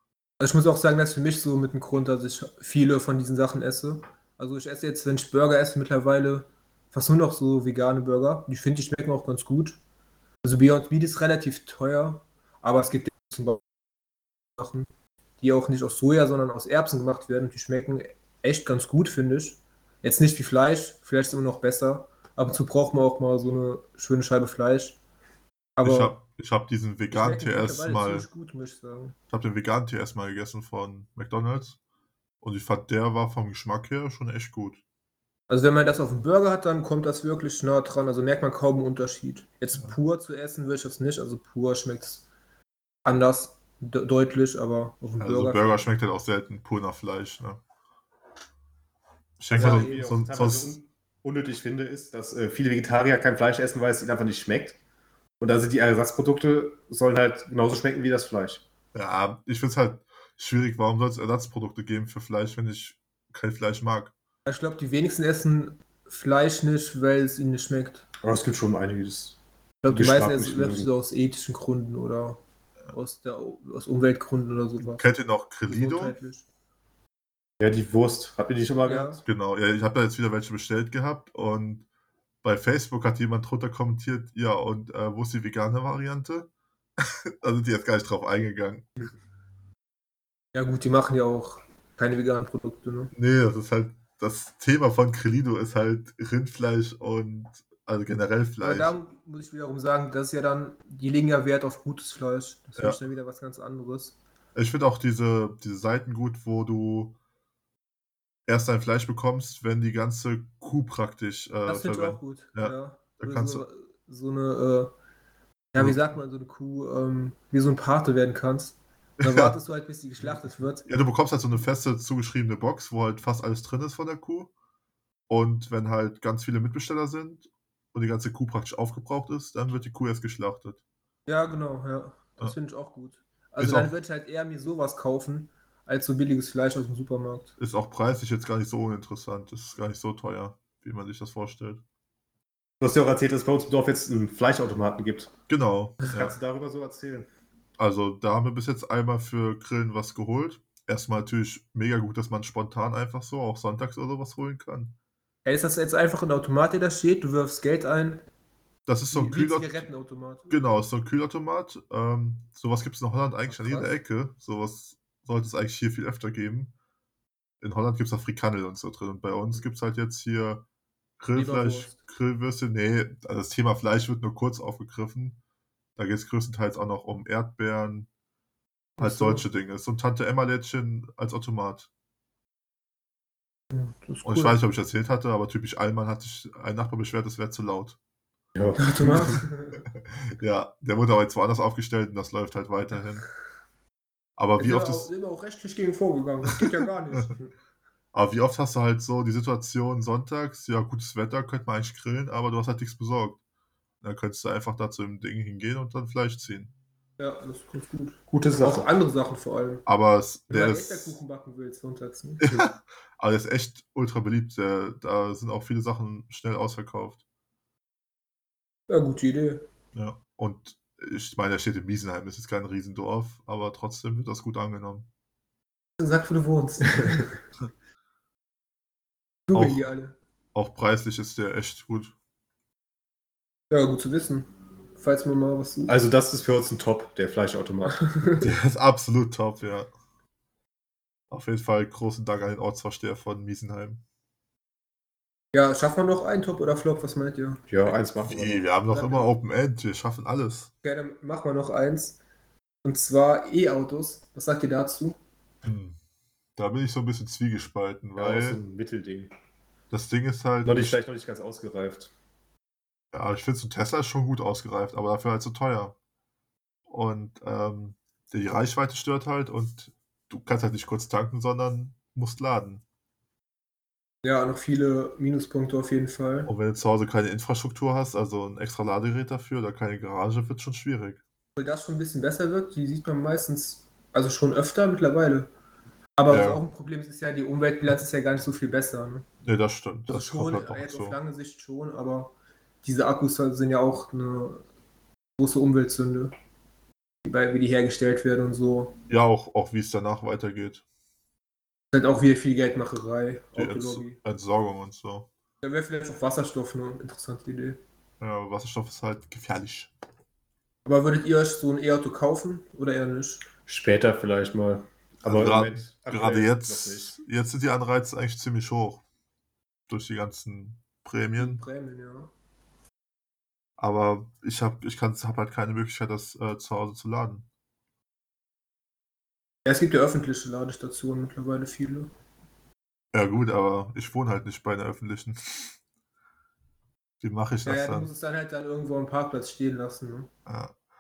Also ich muss auch sagen, das ist für mich so mit dem Grund, dass ich viele von diesen Sachen esse. Also ich esse jetzt, wenn ich Burger esse, mittlerweile fast nur noch so vegane Burger. Die finde ich schmecken auch ganz gut. Also Beyond Meat ist relativ teuer, aber es gibt zum Beispiel Sachen, die auch nicht aus Soja, sondern aus Erbsen gemacht werden. Die schmecken echt ganz gut, finde ich. Jetzt nicht wie Fleisch, vielleicht ist immer noch besser. Ab und zu braucht man auch mal so eine schöne Scheibe Fleisch. ich Aber habe ich hab diesen die schmecken veganen TS mittlerweile mal, ziemlich gut, muss ich sagen. ich hab den veganen TS mal gegessen von McDonald's und ich fand, der war vom Geschmack her schon echt gut. Also wenn man das auf dem Burger hat, dann kommt das wirklich nah dran. Also merkt man kaum einen Unterschied. Jetzt Ja. pur zu essen würde ich das nicht. Also pur schmeckt es anders, de deutlich, aber auf dem Also Burger, Burger. schmeckt halt auch selten pur nach Fleisch. Ne? Ich denke, Was Ja, ja, Also, ich so, auch so, teilweise sonst, un unnötig finde, ist, dass äh, viele Vegetarier kein Fleisch essen, weil es ihnen einfach nicht schmeckt. Und da sind die Ersatzprodukte, sollen halt genauso schmecken wie das Fleisch. ja, ich finde es halt schwierig, warum soll es Ersatzprodukte geben für Fleisch, wenn ich kein Fleisch mag? Ich glaube, die wenigsten essen Fleisch nicht, weil es ihnen nicht schmeckt. Aber es gibt schon einige, die das. Ich glaube, die Geschmack meisten nicht essen wirklich mögen. so aus ethischen Gründen oder aus, der, aus Umweltgründen oder sowas. Kennt ihr noch Crelido? Gesundheitlich. Ja, die Wurst. Habt ihr die schon mal Ja. gehabt? Genau, ja, ich habe da jetzt wieder welche bestellt gehabt und bei Facebook hat jemand drunter kommentiert, ja, und äh, wo ist die vegane Variante? da sind die jetzt gar nicht drauf eingegangen. ja gut, die machen ja auch keine veganen Produkte. Ne? Nee, das ist halt, das Thema von Crelido ist halt Rindfleisch und, also generell Aber Fleisch. da muss ich wiederum sagen, das ist ja dann, die legen ja Wert auf gutes Fleisch. Das Ja. finde ich dann wieder was ganz anderes. Ich finde auch diese, diese Seiten gut, wo du erst dein Fleisch bekommst, wenn die ganze Kuh praktisch äh, Das finde ich auch verwendet. gut. Ja, Ja. da Oder kannst Hm. so, so eine, äh, ja, wie sagt man, so eine Kuh, ähm, wie so ein Pate werden kannst. Und Dann Ja. wartest du halt, bis die geschlachtet wird. Ja, du bekommst halt so eine feste zugeschriebene Box, wo halt fast alles drin ist von der Kuh. Und wenn halt ganz viele Mitbesteller sind und die ganze Kuh praktisch aufgebraucht ist, dann wird die Kuh erst geschlachtet. Ja, genau, ja. Das Ja. finde ich auch gut. Also Ah. Ist dann auch- würde ich halt eher mir sowas kaufen, als so billiges Fleisch aus dem Supermarkt. Ist auch preislich jetzt gar nicht so uninteressant. Ist gar nicht so teuer, wie man sich das vorstellt. Du hast ja auch erzählt, dass es bei uns im Dorf jetzt einen Fleischautomaten gibt. Genau. Ja. Kannst du darüber so erzählen? Also da haben wir bis jetzt einmal für Grillen was geholt. Erstmal natürlich mega gut, dass man spontan einfach so, auch sonntags oder was holen kann. Ey, ist das jetzt einfach ein Automat, der da steht? Du wirfst Geld ein. Das ist so ein wie, wie Kühler. Zigarettenautomat. Genau, ist so ein Kühlautomat. Ähm, sowas gibt es in Holland eigentlich an jeder Krass. Ecke. Sowas sollte es eigentlich hier viel öfter geben. In Holland gibt es auch Frikandel und so drin. Und bei uns gibt es halt jetzt hier Grillfleisch, Leberwurst. Grillwürste, nee, also das Thema Fleisch wird nur kurz aufgegriffen. Da geht es größtenteils auch noch um Erdbeeren, Ach halt so. solche Dinge. So ein Tante Emma Lädchen als Automat. Ja, das ist Und ich weiß nicht, ob ich erzählt hatte, aber typisch Allmann hat sich ein Nachbar beschwert, es wäre zu laut. Ja. Automat. Ja, der wurde aber jetzt woanders aufgestellt und das läuft halt weiterhin. Aber wie Sind oft wir ist. auch, sind wir auch rechtlich gegen vorgegangen. Das geht ja gar nicht. Aber wie oft hast du halt so die Situation sonntags, ja, gutes Wetter, könnte man eigentlich grillen, aber du hast halt nichts besorgt. Dann könntest du einfach da zu dem Ding hingehen und dann Fleisch ziehen. Ja, das ist ganz gut. Gute Auch Sache. andere Sachen vor allem. Aber es, Wenn der, man ist, Erdbeerkuchen backen will, sonntags. Ne? aber der ist echt ultra beliebt. Der, da sind auch viele Sachen schnell ausverkauft. Ja, gute Idee. Ja. Und ich meine, der steht in Wiesenheim, das ist kein Riesendorf, aber trotzdem wird das gut angenommen. Sag, wo du wohnst. Googeln die alle. Auch preislich ist der echt gut. Ja, gut zu wissen. Falls man mal was sucht. Also das ist für uns ein Top, der Fleischautomat. Der ist absolut top, ja. Auf jeden Fall großen Dank an den Ortsvorsteher von Wiesenheim. Ja, schafft man noch einen Top oder Flop? Was meint ihr? Ja, eins machen wir. Wie, noch. wir haben doch Dann- immer Open End, wir schaffen alles. Gerne, machen wir noch eins. Und zwar E-Autos. Was sagt ihr dazu? Hm. Da bin ich so ein bisschen zwiegespalten, Ja, also auch so weil ein Mittelding. das Ding ist halt. Noch nicht, vielleicht noch nicht ganz ausgereift. ja, ich finde so ein Tesla ist schon gut ausgereift, aber dafür halt so teuer. Und ähm, die Reichweite stört halt und du kannst halt nicht kurz tanken, sondern musst laden. Ja, noch viele Minuspunkte auf jeden Fall. Und wenn du zu Hause keine Infrastruktur hast, also ein extra Ladegerät dafür oder keine Garage, wird schon schwierig. Obwohl das schon ein bisschen besser wird, die sieht man meistens, also schon öfter mittlerweile. Aber Ja. was auch ein Problem ist, ist ja, die Umweltbilanz ist ja gar nicht so viel besser. Ne? Ne, das stimmt. Das schon, kommt halt noch jetzt auf hinzu. lange Sicht schon, aber diese Akkus halt sind ja auch eine große Umweltsünde. Weil wie die hergestellt werden und so. Ja, auch, auch wie es danach weitergeht. Das ist halt auch wieder viel Geldmacherei, Die Ents Autolobby. Entsorgung und so. Da wäre vielleicht auch Wasserstoff eine interessante Idee. Ja, Wasserstoff ist halt gefährlich. Aber würdet ihr euch so ein E-Auto kaufen oder eher nicht? Später vielleicht mal. Aber Also im gra- Moment Gerade aktuell noch nicht. jetzt, jetzt sind die Anreize eigentlich ziemlich hoch. Durch die ganzen Prämien. Prämien, ja. Aber ich habe ich hab halt keine Möglichkeit, das äh, zu Hause zu laden. Ja, es gibt ja öffentliche Ladestationen mittlerweile viele. Ja, gut, aber ich wohne halt nicht bei einer öffentlichen. Wie mache ich Ja, das ja, du musst dann? es dann halt dann irgendwo am Parkplatz stehen lassen. Ne? Ja.